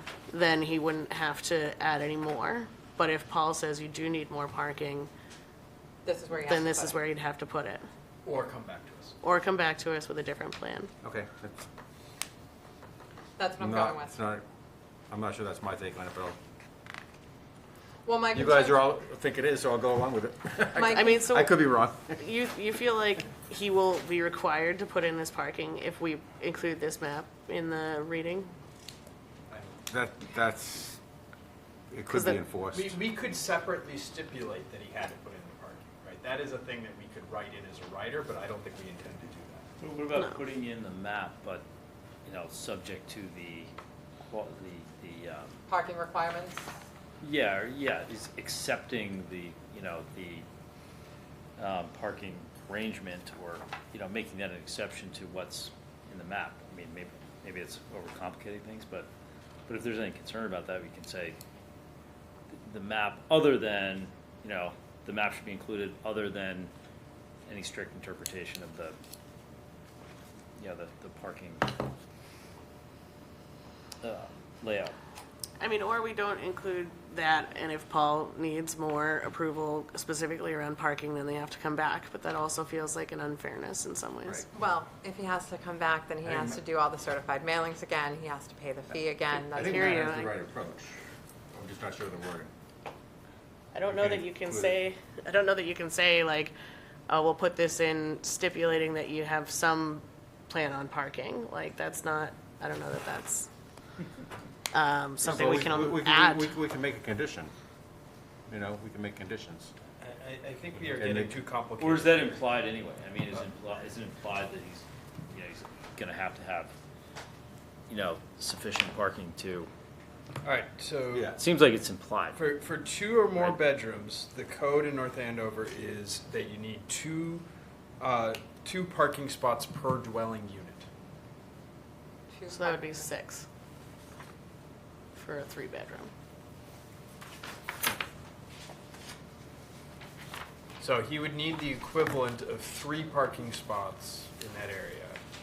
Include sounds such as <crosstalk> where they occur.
then he wouldn't have to add any more. But if Paul says you do need more parking, This is where you have then to this put is it. where you'd have to put it. Or come back to us. Or come back to us with a different plan. Okay, that's That's what I'm not, going it's with. not, I'm not sure that's my take on it, but I'll- Well, my you guys concern- are all, think it is, so I'll go along with it. my- I mean, so. I could <laughs> be wrong. You, you feel like he will be required to put in this parking if we include this map in the reading? That, that's, it Cause could be the- enforced. We, we could separately stipulate that he had to put in the parking, right? That is a thing that we could write in as a writer, but I don't think we intend to do that. Well, What No. about putting in the map, but, you know, subject to the, qual- the, the, um, Parking requirements, yeah, or- yeah, is accepting the, you know, the, um, parking arrangement or, you know, making that an exception to what's in the map. I mean, maybe, maybe it's overcomplicating things, but, but if there's any concern about that, we can say the map, other than, you know, the map should be included, other than any strict interpretation of the, you know, the, the parking, uh, layout. I mean, or we don't include that, and if Paul needs more approval specifically around parking, then they have to come back, but that also feels like an unfairness in some ways. well, if he has to come back, then he has to do all the certified mailings again, he has to pay the fee again. I That's think hear that you, is I- the right approach. I'm just not sure of the wording. I don't know Okay, that you can include it. say, I don't know that you can say, like, uh, we'll put this in stipulating that you have some plan on parking, like, that's not, I don't know that that's, um, something So we can we- add. we- We can make a condition, you know, we can make conditions. I, I, I think we are Okay, getting Nick. too complicated. Or is that implied anyway? I mean, is it implied, is it implied that he's, you know, he's gonna have to have, you know, sufficient parking to, All right, so. Yeah. it seems like it's implied. For, for two or more Right. bedrooms, the code in North Andover is that you need two, uh, two parking spots per dwelling unit. two So that would parking- be six for a three-bedroom. So he would need the equivalent of three parking spots in that area